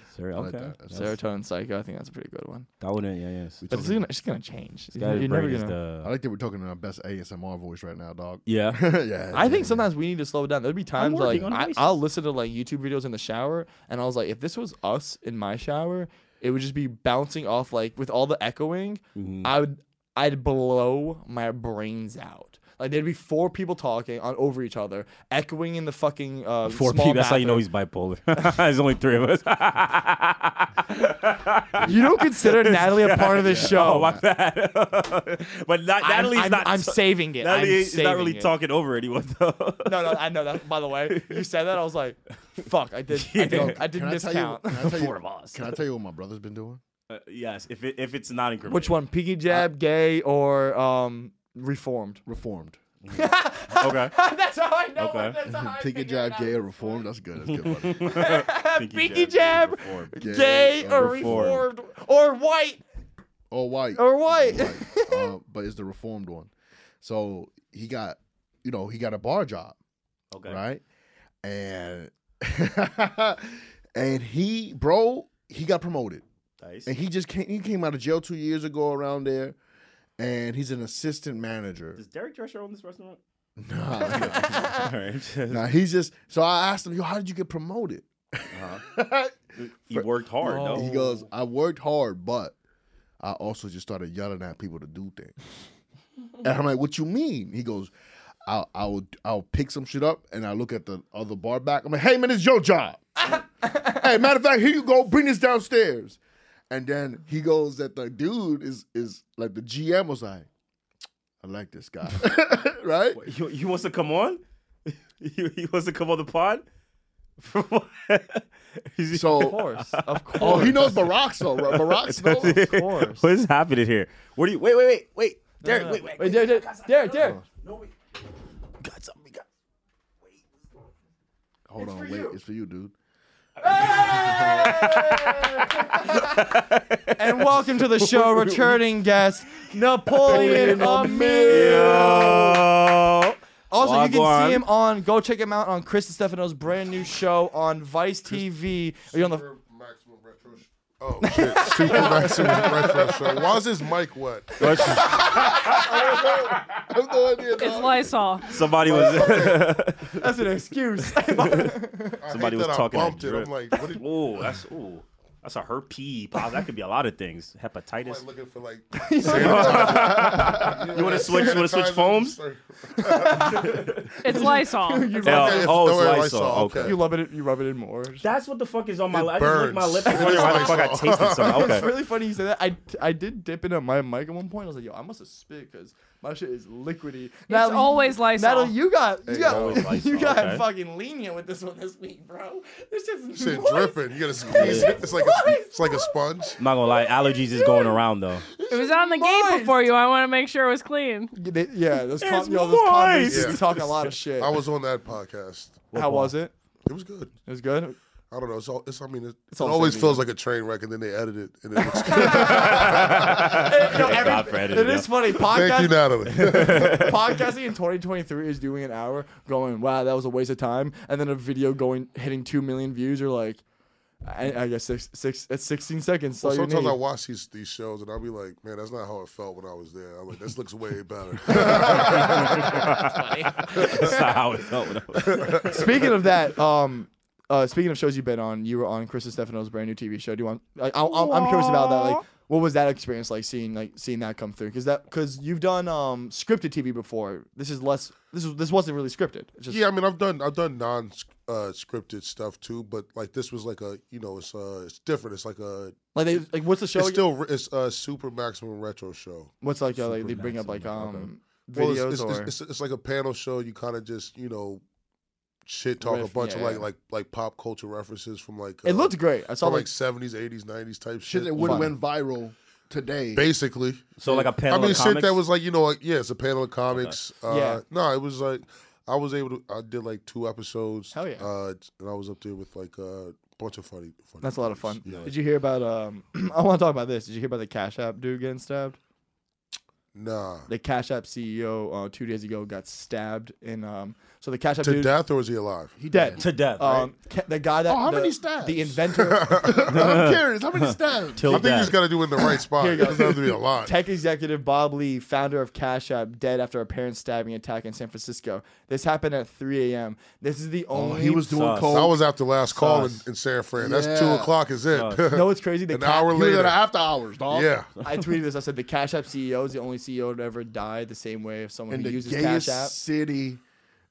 Sorry, like okay, that. That's- Serotonin psycho. I think that's a pretty good one. that wouldn't. Yeah, yes. But it's gonna, it's gonna change. You're Scattered never Brain is gonna- I the. like that we're talking in our best ASMR voice right now, dog. Yeah. yeah. I think sometimes we need to slow it down. There'd be times like working on I, voices. I'll listen to like YouTube videos in the shower, and I was like, if this was us in my shower, it would just be bouncing off like with all the echoing. Mm-hmm. I would, I'd blow my brains out. Like there'd be four people talking on over each other, echoing in the fucking uh, Four small people. That's how you know bathroom. he's bipolar. There's only three of us. You don't consider Natalie a part of this show. Oh, my bad. but not, I'm- Natalie's I'm- not. I'm saving it. I'm Natalie is not saving really it. talking over anyone though. No, no, I know that. By the way, you said that, I was like, "Fuck, I did, I Yo, did, I did Can I tell you? miscount." Can I tell Four of you, us. can I tell you what my brother's been doing? Uh, yes, if it, if it's not incriminating. Which one, Piggy Jab, Gay, or um, reformed. Reformed. Okay. that's how I know. Okay. It. That's how I Take a figure it job, out. gay or reformed. That's good. That's good. buddy. Pinky jab, reform. Gay gay or or reformed. reformed or white All white. or white. Right. uh, but it's the reformed one. So he got, you know, he got a bar job, Okay. right? And and he, bro, he got promoted, Nice. and he just came, he came out of jail two years ago around there, and he's an assistant manager. Does Derek Drescher own this restaurant? Nah, All right. nah, he's just. So I asked him, yo, how did you get promoted? He worked hard, Oh. no? He goes, I worked hard, but I also just started yelling at people to do things. and I'm like, what you mean? He goes, I'll, I'll, I'll pick some shit up and I look at the other bar back. I'm like, hey, man, it's your job. hey, matter of fact, here you go. Bring this downstairs. And then he goes that the dude is, is like the GM was like, I like this guy. right? Wait, He, he wants to come on? he, he wants to come on the pod? For what? He's- Of So, course, of course. oh, he knows Baroxo. right? Baroxo knows. Of course. what is happening here? What do you? Wait, wait, wait, wait, Derek, wait, wait, Wait, Derek, Derek, Derek, Oh. Derek. No, wait. Got something. We got. Hold on, wait. It's for you, dude. And welcome to the show, returning guest Napoleon Amir. Yo. Also, you can Wagwan. see him on. Go check him out on Chris Stefano's brand new show on Vice TV. Are you on the? Maximum retro. Sh- oh shit! Super maximum retro show. Why is his mic wet? I have no idea. It's Lysol. Somebody was. That's an excuse. I Somebody hate was that talking I that bumped it. drip. I'm like, what did you ooh, that's ooh, that's a herp P. Pop. That could be a lot of things. like Hepatitis. looking for? Like, You want to switch? You want to switch foams? It's Lysol. it's- Yeah, oh, don't it's worry, Lysol. Lysol, Okay. okay. you love it. You rub it in more. That's what the fuck is on my It lips. I just licked my burns. lips. and wondered Why the fuck I Lysol. tasted something? It's Okay. really funny you say that. I, I did dip into my mic at one point. I was like, yo, I must have spit because my shit is liquidy. It's always Lysol. Natalie, you got you always got Lysol, you got okay. fucking lenient with this one this week, bro. This shit's Shit moist. dripping. You gotta squeeze it. It's like a, it's like a sponge. I'm not gonna lie. Allergies is going around though. It was on the moist. gate before you. I want to make sure it was clean. Yeah, they- Yeah, those It's con- yo, those condoms moist. yeah. talking a lot of shit. I was on that podcast. How was it? It was good. It was good. I don't know. It's all. It's. I mean, it, it all the always same feels like a train wreck, and then they edit it, and it looks good. You know, Thank every- God for editing, it is yo. funny. Thank you, Podcast, Natalie. podcasting in 2023 is doing an hour going, wow, that was a waste of time. And then a video going, hitting 2 million views or like, I, I guess six, six, it's 16 seconds. So Sometimes need. I watch these these shows, and I'll be like, man, that's not how it felt when I was there. I'm like, this looks way better. That's not how it felt. when I was- Speaking of that, um, uh, speaking of shows you've been on, you were on Chris Stefano's brand new TV show. Do you want? Like, I, I'm, I'm curious about that. Like, what was that experience like seeing like seeing that come through? Because that because you've done um scripted TV before. This is less. This is this wasn't really scripted. It's just Yeah, I mean, I've done I've done non uh, scripted stuff too, but like this was like a you know it's uh it's different. It's like a like they like what's the show? it's again? still it's a super maximum retro show. what's like uh, like they bring up like um Well, it's- videos it's, or it's, it's, it's like a panel show. You kind of just you know shit talk a Riff, bunch yeah, of like yeah. like like pop culture references from like it uh, looked great. I saw from like like seventies, eighties, nineties type shit shit. that would have Funny. went viral today. Basically, So like a panel. I mean, of shit that comics? was like you know, like yeah, it's a panel of comics. Uh, Yeah. No, it was like I was able to. I did like two episodes. Hell yeah. Uh, and I was up there with like a bunch of funny. funny that's a lot of dudes. fun. Did you hear about um? I want to talk about this. Did you hear about the Cash App dude getting stabbed? Nah. the Cash App CEO uh, two days ago got stabbed in. Um, so the Cash App To dude, death or is he alive? he dead. to death. um, ca- the guy that Oh, how the, many stabs? the inventor, I'm curious. How many stabs? Till I think you death. just got to do it in the right spot. Here you It go. doesn't have to be alive. tech executive Bob Lee, founder of Cash App, dead after a parent stabbing attack in San Francisco. This happened at 3 a.m. This is the only. Oh, he was doing Sus. cold. I was after last call in, Sus. in San Fran. That's Yeah. two o'clock. Is it? No, it's crazy. The An Ca- hour You were there later. after hours, dog. yeah. I tweeted this. I said the Cash App CEO is the only CEO to ever die the same way of someone In who the uses gayest Cash App. city